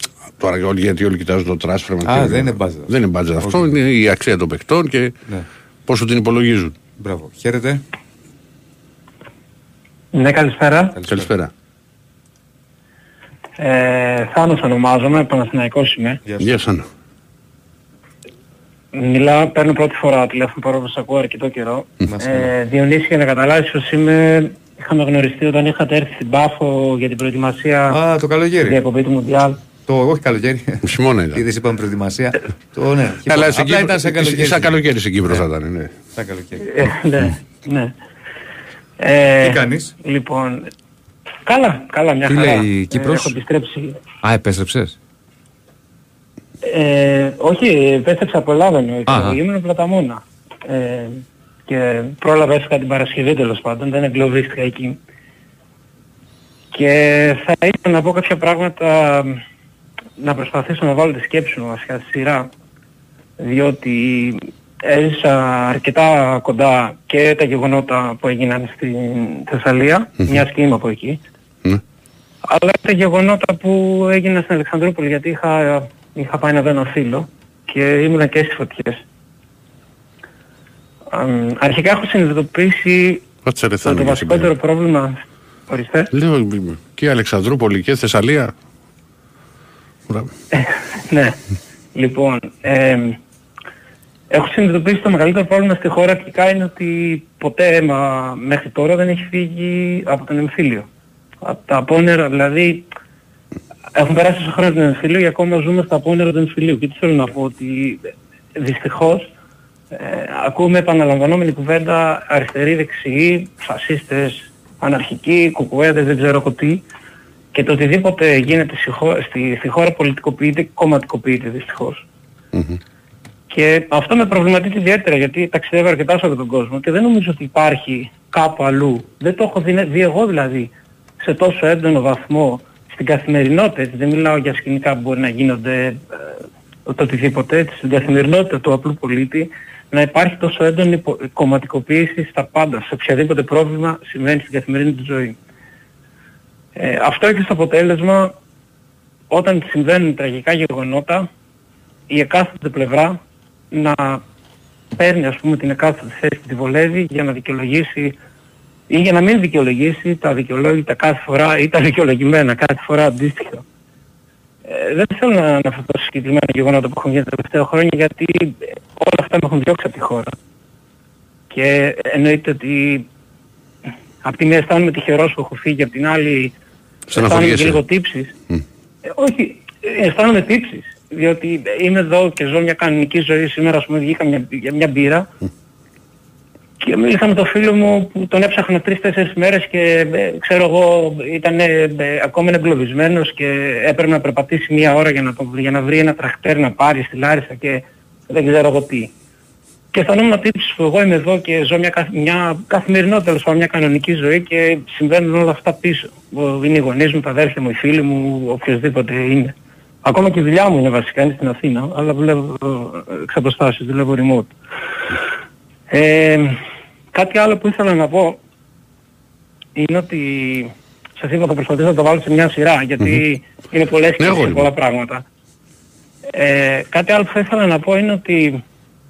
τώρα και όλοι, γιατί όλοι κοιτάζουν το transfer. Α, δεν είναι budget. Δεν είναι budget αυτό, είναι η αξία των παιχτών και Ναι. πόσο την υπολογίζουν. Μπράβο. Χαίρετε. Ναι, καλησπέρα. Καλησπέρα. Ε, Θάνος ονομάζομαι, Παναθηναϊκός είμαι. Γεια σας. Μιλάω, παίρνω πρώτη φορά τηλέφωνο παρόλο που σας ακούω αρκετό καιρό. Μας Ε, Διονύση, για να καταλάβεις πως είμαι, είχαμε γνωριστεί όταν είχατε έρθει στην Πάφο για την προετοιμασία Α, το στη καλοκαίρι. διακοπή του Μουντιάλ. Το όχι καλοκαίρι. Χειμώνα ήταν. Είδες είπαμε προετοιμασία. Το ναι. Καλά, χειμώνα. σε Απλά Κύπρο- ήταν σε καλοκαίρι. Σαν καλοκαίρι στην Κύπρο θα ήταν, ναι. Σαν καλοκαίρι. Ε, ναι, ναι. Ε, Τι κάνεις; Λοιπόν, καλά, καλά, μια Τι χαρά. λέει η Ε, Κύπρος; έχω επιστρέψει. Α, επέστρεψες; Ε, όχι, επέστρεψα από Ελλάδα εννοείται. Αχα. Ήμουν πλαταμόνα. Ε, και πρόλαβα έφυγα την Παρασκευή τέλος πάντων, δεν εγκλωβίστηκα εκεί. Και θα ήθελα να πω κάποια πράγματα, να προσπαθήσω να βάλω τη σκέψη μου βασικά στη σειρά, διότι έζησα αρκετά κοντά και τα γεγονότα που έγιναν στην Θεσσαλία, μιας και είμαι από εκεί, Ναι. αλλά και τα γεγονότα που έγιναν στην Αλεξανδρούπολη, γιατί είχα, είχα πάει να δω ένα φίλο και ήμουν και στις φωτιές. Αμ, αρχικά έχω συνειδητοποιήσει Κάτσε ρε το, Θάνο, το για βασικότερο συμπέρασμα. πρόβλημα... Ορίστε. Λέω και Αλεξανδρούπολη και Θεσσαλία; Μπράβο. ναι. Λοιπόν, ε, έχω συνειδητοποιήσει το μεγαλύτερο πρόβλημα στη χώρα αρχικά είναι ότι ποτέ μα, μέχρι τώρα δεν έχει φύγει από τον εμφύλιο. Από τα απόνερα, δηλαδή έχουν περάσει τόσα χρόνια τον εμφύλιο και ακόμα ζούμε στα απόνερα του εμφυλίου. Και τι θέλω να πω, ότι ε, δυστυχώς ε, ακούμε επαναλαμβανόμενη κουβέντα αριστεροί, δεξιοί, φασίστες, αναρχικοί, κουκουέδες, δεν ξέρω εγώ τι. Και το οτιδήποτε γίνεται στη χώρα, στη, στη χώρα πολιτικοποιείται και κομματικοποιείται δυστυχώς. Και αυτό με προβληματίζει ιδιαίτερα γιατί ταξιδεύω αρκετά σε όλο τον κόσμο και δεν νομίζω ότι υπάρχει κάπου αλλού. Δεν το έχω δει, δει εγώ δηλαδή σε τόσο έντονο βαθμό στην καθημερινότητα. έτσι, Δεν μιλάω για σκηνικά που μπορεί να γίνονται ε, το οτιδήποτε. Έτσι, στην καθημερινότητα του απλού πολίτη να υπάρχει τόσο έντονη πο- κομματικοποίηση στα πάντα, σε οποιαδήποτε πρόβλημα συμβαίνει στην καθημερινή του ζωή. Ε, αυτό έχει στο αποτέλεσμα όταν συμβαίνουν τραγικά γεγονότα η εκάστοτε πλευρά να παίρνει ας πούμε την εκάστοτε θέση που τη βολεύει για να δικαιολογήσει ή για να μην δικαιολογήσει τα δικαιολόγητα κάθε φορά ή τα δικαιολογημένα κάθε φορά αντίστοιχα. Ε, δεν θέλω να αναφερθώ σε συγκεκριμένα γεγονότα που έχουν γίνει τα τελευταία χρόνια γιατί ε, όλα αυτά με έχουν διώξει από τη χώρα. Και εννοείται ότι από τη μία αισθάνομαι τυχερός που έχω φύγει, από την άλλη αισθάνομαι και Στεναχωριέσαι. λίγο τύψεις. Ε, όχι, ε, αισθάνομαι τύψεις. Διότι είμαι εδώ και ζω μια κανονική ζωή. Σήμερα ας πούμε βγήκα μια, για μια μπύρα και μίλησα με τον φίλο μου που τον έψαχνα τρεις-τέσσερις μέρες και ε, ξέρω εγώ ήταν ε, ακόμα εγκλωβισμένος και έπρεπε να περπατήσει μια ώρα για να, το, για να βρει ένα τραχτέρ να πάρει στη Λάρισα και δεν ξέρω εγώ τι. Και αισθανόμουν τύψεις που εγώ είμαι εδώ και ζω μια, καθ- μια καθημερινότητα, τέλος πάντων, μια κανονική ζωή και συμβαίνουν όλα αυτά πίσω. Ο- Είναι οι γονείς μου, τα αδέρφια μου, οι φίλοι μου, οποιοδήποτε είναι. Ακόμα και η δουλειά μου είναι βασικά, είναι στην Αθήνα, αλλά δουλεύω ε, εξ αποστάσεως, δουλεύω remote. Ε, κάτι άλλο που ήθελα να πω είναι ότι σας είπα θα προσπαθήσω να το βάλω σε μια σειρά γιατί είναι πολλές και εγώ, πολλά πράγματα. Ε, κάτι άλλο που θα ήθελα να πω είναι ότι